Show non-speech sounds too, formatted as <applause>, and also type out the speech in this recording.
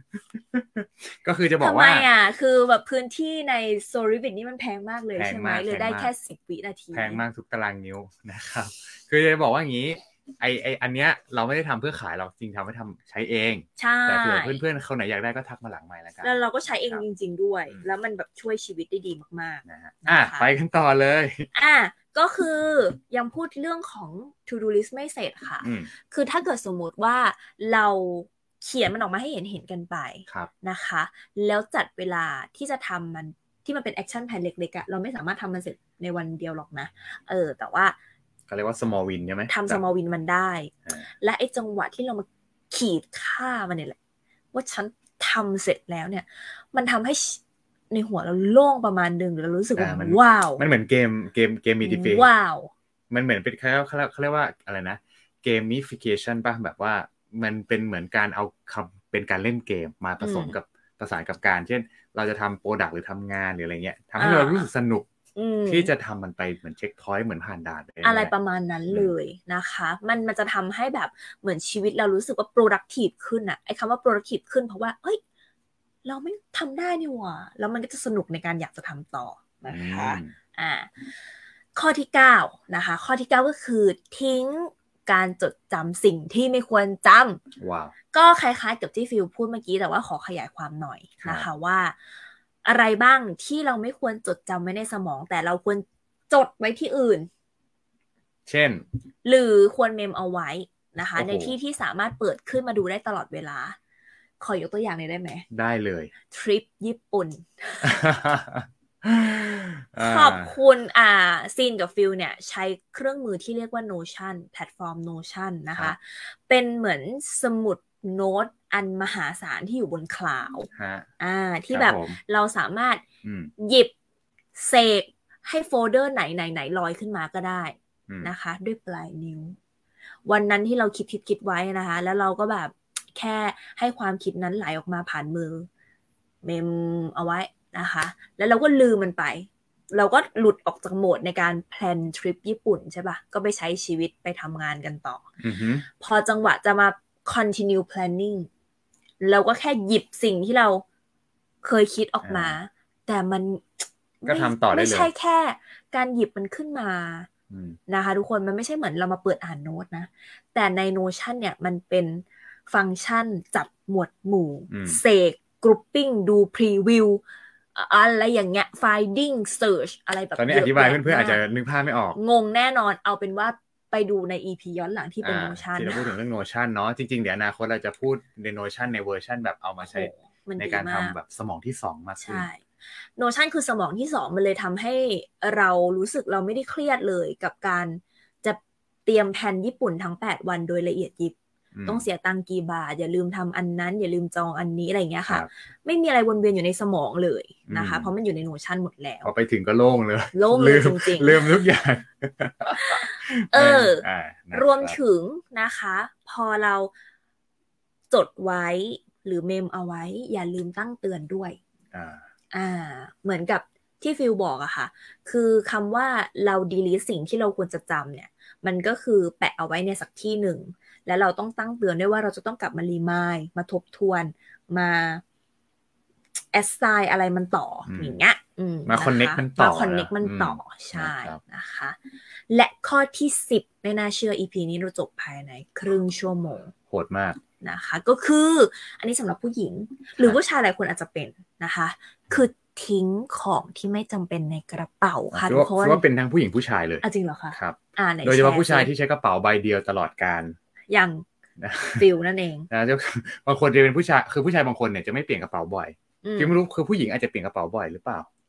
ก็คือจะบอกทำไม ว่า อ่ะ คือแบบพื้นที่ในโซลิวิทนี่มันแพงมากเลย แพงมาก ใช่ไหมเลยได้ แพงมาก แค่สิบวินาที แพงมากทุกตารางนิ้วนะครับ คือจะบอกว่าอย่างนี้ ไอไออันเนี้ยเราไม่ได้ทำเพื่อขายเราจริงทำไว้ทำใช้เอง ใช่ แต่เผื่อเพื่อนๆคนไหนอยากได้ก็ทักมาหลังไมค์แล้วกัน แล้วเราก็ใช้เอง ครับ จริง ๆ ด้วย อืม แล้วมันแบบช่วยชีวิตได้ดีมาก นะฮะอ่ะ นะคะ ไปกันต่อเลย ๆ อ่ะก็คือยังพูดเรื่องของ to do list ไม่เสร็จค่ะ อืม คือถ้าเกิดสมมุติว่าเราเขียนมันออกมาให้เห็นเห็นกันไป ครับ นะคะ แล้วจัดเวลาที่จะทำมันที่มันเป็นแอคชั่นแผนเล็กๆอะเราไม่สามารถทำมันเสร็จในวันเดียวหรอกนะ เออ แต่ว่า ก็เรียกว่า small win ใช่ไหม ทำสมอลวินมันได้ อ่า และไอ้จังหวะที่เรามาขีดค่ามันเนี่ยแหละ ว่าฉันทำเสร็จแล้วเนี่ย มันทำให้ชในหัวเราโล่งประมาณหนึ่งหรือเรารู้สึกว่า อ่ามัน ว้าว มันเหมือนเกมเกมเกมมีดิฟ ว้าว มันเหมือนเป็นเขาเขาเขาเรียกว่าอะไรนะเกมมิฟิเคชันป่ะแบบว่ามันเป็นเหมือนการเอาคำเป็นการเล่นเกมมาผสม อืม กับประสานกับการ เช่น เราจะทำโปรดักหรือทำงานหรืออะไรเงี้ยทำให้ อ่า เรารู้สึกสนุก อืม ที่จะทำมันไปเหมือนเช็คพอยต์เหมือนผ่านด่านเลย อะไร น ประมาณนั้นเลยนะคะ มันมันจะทำให้แบบเหมือนชีวิตเรารู้สึกว่า productive ขึ้นอะไอ้คำว่า productive ขึ้นเพราะว่า เอ้ย เราไม่ทำได้นี่หว่า แล้วมันก็จะสนุกในการอยากจะทำต่อนะ อื คะ ม อ่าข้อที่ 9 นะคะ ข้อที่ 9 ก็คือทิ้งการจดจำสิ่งที่ไม่ควรจำ ว้าว ก็คล้ายๆกับที่ฟิลพูดเมื่อกี้แต่ว่าขอขยายความหน่อย ครับ นะคะว่า อะไรบ้างที่เราไม่ควรจดจำไว้ในสมอง แต่เราควรจดไว้ที่อื่น เช่น หรือควรเมมเอาไว้นะคะ โอ้โห ในที่ที่สามารถเปิดขึ้นมาดูได้ตลอดเวลา ขอยกตัวอย่างหน่อยได้ไหม ได้เลย ทริปญี่ปุ่น า ขอบคุณอ่าซีนกับฟิลเนี่ย ใช้เครื่องมือที่เรียกว่า Notion แพลตฟอร์ม Notion นะคะ เป็นเหมือนสมุดโน้ตอันมหาศาลที่อยู่บนคลาวด์ ฮะ อ่าที่ ค แบ รับ ผม เราสามารถ อืม หยิบเสกให้โฟลเดอร์ไหนไหนไหนลอยขึ้นมาก็ได้ อืม นะคะด้วยปลายนิ้ว วันนั้นที่เราคิดคิดคิดไว้นะคะ แล้วเราก็แบบแค่ให้ความคิดนั้นไหลออกมาผ่านมือ เมมเอาไว้นะคะ แล้วเราก็ลืมมันไป เราก็หลุดออกจากโหมดในการแพลนทริปญี่ปุ่นใช่ปะก็ไปใช้ชีวิตไปทำงานกันต่อ อือหือ พอจังหวะจะมา continue planning เราก็แค่หยิบสิ่งที่เราเคยคิดออกมา แต่มัน ก็ทำต่อได้ ไม่ เลย ใช่แค่การหยิบมันขึ้นมา อืม นะคะทุกคนมันไม่ใช่เหมือนเรามาเปิดอ่านโน้ตนะ แต่ใน Notion เนี่ยมันเป็นฟังก์ชันจับหมวดหมู่ เสก กรุ๊ปปิ้งดูพรีวิวอะไรอย่างเงี้ย finding search อะไรแบบ ตอนนี้อธิบาย ะแะ เพื่อนๆอาจจะ มก นึกภาพไม่ออก งงแน่นอนเอาเป็นว่าไปดูใน EP ย้อนหลังที่เป็นโมชั่น อ่าที่เราพูดถึงเรื่องโนชั่นเนาะจริงๆ เดี๋ยวอนาคตเราจะพูดในโนชั่นในเวอร์ชันแบบเอามาใช้ โอ้โหมัน ใน ดี การ มา ทำ ก แบบสมองที่สองมากขึ้น ใช่ โนชั่นคือสมองที่สองมันเลยทำให้เรารู้สึกเราไม่ได้เครียดเลยกับการจะเตรียมแผนญี่ปุ่นทั้ง 8 วันโดยละเอียดยิบ ม ต้องเสียตังค์กี่บาท อย่าลืมทำอันนั้น อย่าลืมจองอันนี้อะไรอย่างเงี้ยค่ะ ครับ ไม่มีอะไรวนเวียนอยู่ในสมองเลยนะคะ อืม เพราะมันอยู่ในโนชั่นหมดแล้ว พอไปถึงก็โล่งเลย โล่งเลย ม จริงๆ ลืมทุกอย่าง เออ านะครับ รวมถึงนะคะ พอเราจดไว้หรือเมมเอาไว้ อย่าลืมตั้งเตือนด้วย อ่า อ่าเหมือนกับที่ฟิลบอกอะค่ะ คือคำว่าเรา delete สิ่งที่เราควรจะจำเนี่ย มันก็คือแปะเอาไว้ในสักที่หนึ่ง แล้วเราต้องตั้งเตือนด้วยว่าเราจะต้องกลับมารีมายมาทบทวนมา assign อะไรมันต่ออย่างเงี้ยอืมามะะ คอนเน็กมันต่อ มา connect ะ มันต่ออ ม ใช่ นะครับ นะคะ และข้อที่สิบไม่น่าเชื่อ EP นี้เราจบภายในครึ่งชั่วโมง โหดมาก นะคะก็คืออันนี้สำหรับผู้หญิง หรือผู้ชายหลายคนอาจจะเป็นนะคะ คือทิ้งของที่ไม่จำเป็นในกระเป๋าค่ะ ถือ ทุ ว่าก คน ถือว่าเป็นทั้งผู้หญิงผู้ชายเลย อ่ะจริงเหรอคะ ครับ อ่าไหน โดยเฉพาะ แชร์ ผู้ชาย สิ ที่ใช้กระเป๋าใบเดียวตลอ <laughs> ดการ อย่าง นะ ฟิลนั่นเอง นะก็คือบางคนจะเป็นผู้ชายคือผู้ชายบางคนเนี่ยจะไม่เปลี่ยนกระเป๋าบ่อย อืม ที่ไม่รู้คือผู้หญิงอาจจะเปลี่ยนกระเป๋าบ่อยหรือเปล่า